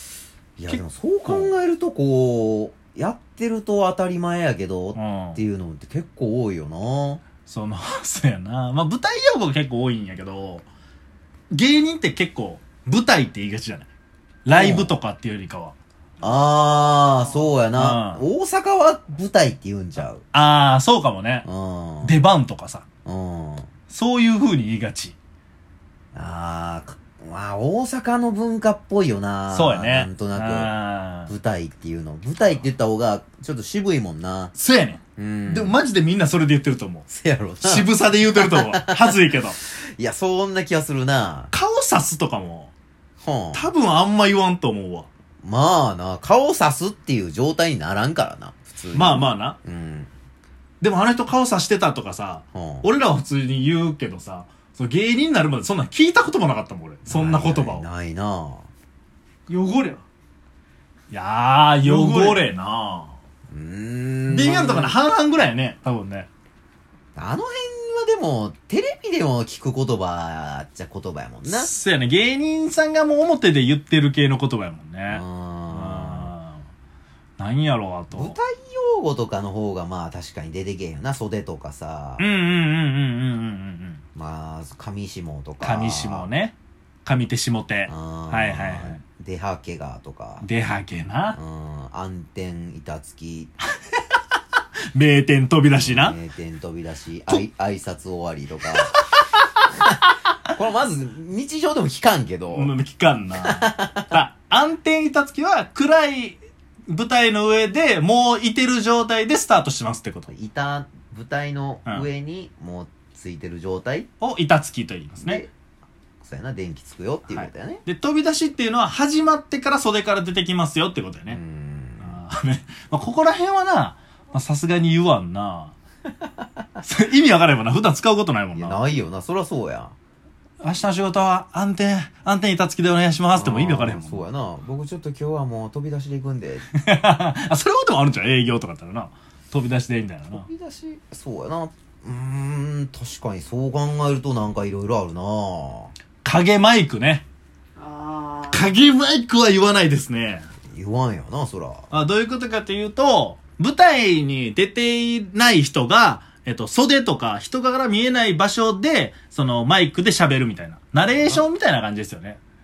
いや、結でもそう考えると、こう、やってると当たり前やけどう、んって。いうのって結構多いよな。その、 そうやな。まあ舞台用語が結構多いんやけど、芸人って結構舞台って言いがちじゃないライブとかっていうよりかは。あー、そうやな。う大阪は舞台って言うんちゃう。ああ、そうかもね。うん。出番とかさ。うん。そういう風に言いがち。あーか、まあ、大阪の文化っぽいよな。そうやね。なんとななく。舞台っていうの。舞台って言った方が、ちょっと渋いもんな。そうやねうん。ん。でも、マジでみんなそれで言ってると思う。せやろな。渋さで言うてると 思う。はずいけど。いや、そんな気がするな。顔さすとかも、ほん。多分あんま言わんと思うわ。まあな、顔さすっていう状態にならんからな、普通に。まあまあな。あ。うん。でもあの人顔さしてたとかさ、ほん俺らは普通に言うけどさ、その芸人になるまでそんなん聞いたこともなかったもん俺。そんな言葉を。ないな。汚れはいやー、汚れなうーん。ビビアンとかの半々ぐらいやね、多分ね。あの辺はでも、テレビでも聞く言葉っちゃ言葉やもんな。そうやね、芸人さんがもう表で言ってる系の言葉やもんね。あうんなんやろう、あー舞と。台用語とかの方がまあ確かに出てけえよな。袖とかさうん、うんうんうんうんうんうん。まあ、上下とか。上下。ね。上手下手。ははいはいはい。出はけがとか。出はけうな。ん、暗転、板つき、名店飛び出しな。名店飛び出し、あい挨拶終わり とか。これまず、日常でも聞かんけど。うん、聞かんな。あ、暗転板つきは暗い舞台の上でもういてる状態でスタートしますってこと板、舞台の上にもうついてる状態を板つきと言いますねで。、そうやな、電気つくよっていうことやね。で、飛び出しっていうのは始まってから袖から出てきますよってことだようーね。んあーねまあ、ここら辺はな、まあさすがに言わんな。 意味わからへんもんな。普段使うことないもんいや、な。ないよな、そりゃそうや。明日の仕事は安定、安定板つきでお願いしますっても意味わからへんもんそうな。やな。僕ちょっと今日はもう飛び出しで行くんで。 あ、それはでもあるんじゃん。営業とかだったらな。飛び出しでいいんだよな。飛び出し、そうやな。うーん、確かにそう考えるとなんかいろいろあるな影マイクね。あー影マイクは言わないですね。言わんよな、そら。あどういうことかというと、舞台に出ていない人が、えっと、袖とか人から見えない場所で、そのマイクで喋るみたいな。ナレーションみたいな感じですよね。